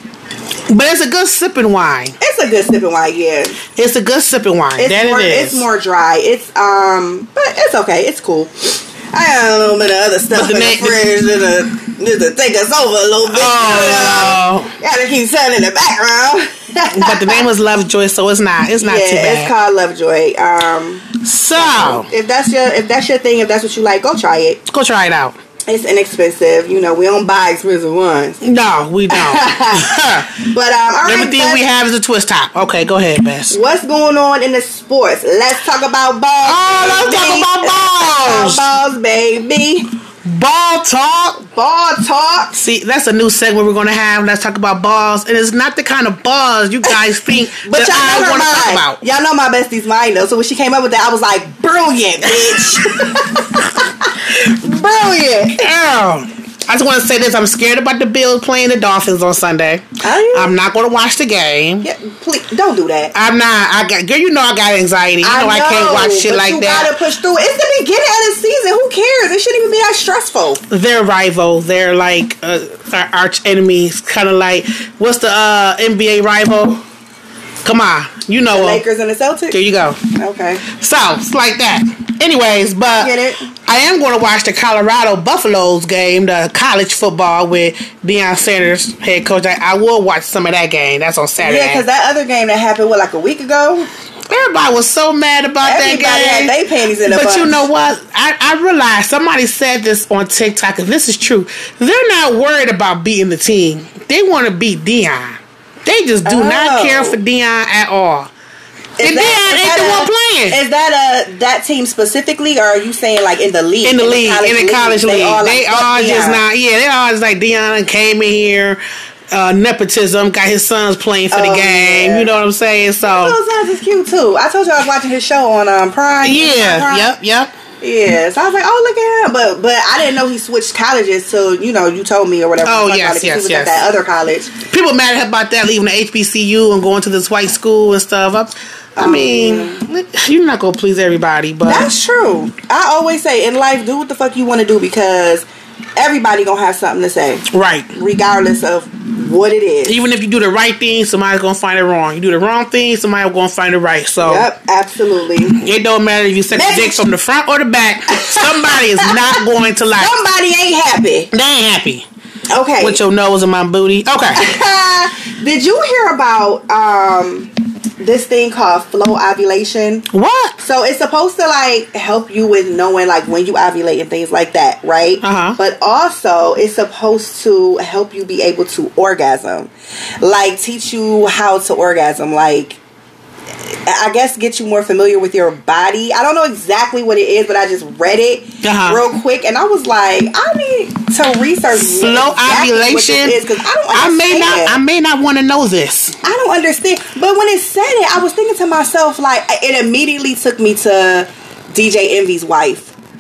But it's a good sipping wine. It's a good sipping wine, yeah. It's a good sipping wine. It's that more, it is. It's more dry. It's um, but it's okay. It's cool. I had a little bit of other stuff But in the the next- fridge that'll, that'll take us over a little bit. Oh, you know? gotta keep something in the background. but the name is Lovejoy, so it's not. It's not yeah, too it's bad. Oh. called Lovejoy. Um, so if that's your if that's your thing, if that's what you like, go try it. go try it out. It's inexpensive. You know, we don't buy expensive ones. No, we don't. But um, all right, Everything we Beth, have is a twist top. Okay, go ahead, Bess. What's going on in the sports? Let's talk about balls. Oh, let's baby. talk about balls. Balls, baby. Ball talk. Ball talk. See, that's a new segment we're gonna have. Let's talk about balls, and it's not the kind of balls you guys think But that y'all know I her want to talk mind. about. Y'all know my bestie's mind though. So when she came up with that, I was like, brilliant, bitch. brilliant. Girl, I just want to say this: I'm scared about the Bills playing the Dolphins on Sunday. I, I'm not gonna watch the game. yeah, please don't do that. I'm not. I got girl. You know I got anxiety. You know I, can't watch shit but like you that. gotta push through. It's the beginning of the season. Who cares? It shouldn't even be that stressful. their rival, their like uh, our arch enemies, kind of like what's the uh, NBA rival? Come on, you know 'em. Lakers and the Celtics. There you go. Okay. So it's like that. Anyways, but Get it? I am going to watch the Colorado Buffaloes game, the college football with Deion Sanders head coach. I, I will watch some of that game. That's on Saturday. Yeah, because that other game that happened, what, like a week ago? Everybody was so mad about that Everybody game. had they panties in a but bunch. you know what? I, I realized somebody said this on TikTok, and this is true. They're not worried about beating the team. They want to beat Dion. They just do Oh. not care for Dion at all. Is And Deion ain't the one playing. Is that a that team specifically, or are you saying like in the league? In the league, in the college league, they are, like, fuck just Deion. not. Yeah, they are just like Dion came in here. Uh, nepotism got his sons playing for Oh, the game. yeah. You know what I'm saying? So Those guys Oh, is cute too. I told you I was watching his show on um, Prime. yeah, Prime. yep, yep. Yeah, so I was like, oh look at him, but but I didn't know he switched colleges till you know you told me or whatever. Oh, Talking yes, about it, 'cause he yes, was yes. At that other college. people mad about that leaving the HBCU and going to this white school and stuff. I, I mean, you're not gonna please everybody, but Oh, That's true. I always say in life, do what the fuck you want to do because everybody gonna have something to say, right. regardless of what it is. Even if you do the right thing, somebody's gonna find it wrong. You do the wrong thing, somebody's gonna find it right. So Yep, absolutely. it don't matter if you suck Next. the dick from the front or the back. Somebody is not going to like. Somebody ain't happy. They ain't happy Okay. with your nose and my booty. Okay, Did you hear about um this thing called flow ovulation? what? So it's supposed to like help you with knowing like when you ovulate and things like that, right? Uh-huh. But also it's supposed to help you be able to orgasm. Like teach you how to orgasm like I guess get you more familiar with your body. I don't know exactly what it is, but I just read it Uh-huh. real quick, and I was like, I need to research Slow ovulation. because I don't. I may understand. not. I may not want to know this. I don't understand. But when it said it, I was thinking to myself, like, it immediately took me to DJ Envy's wife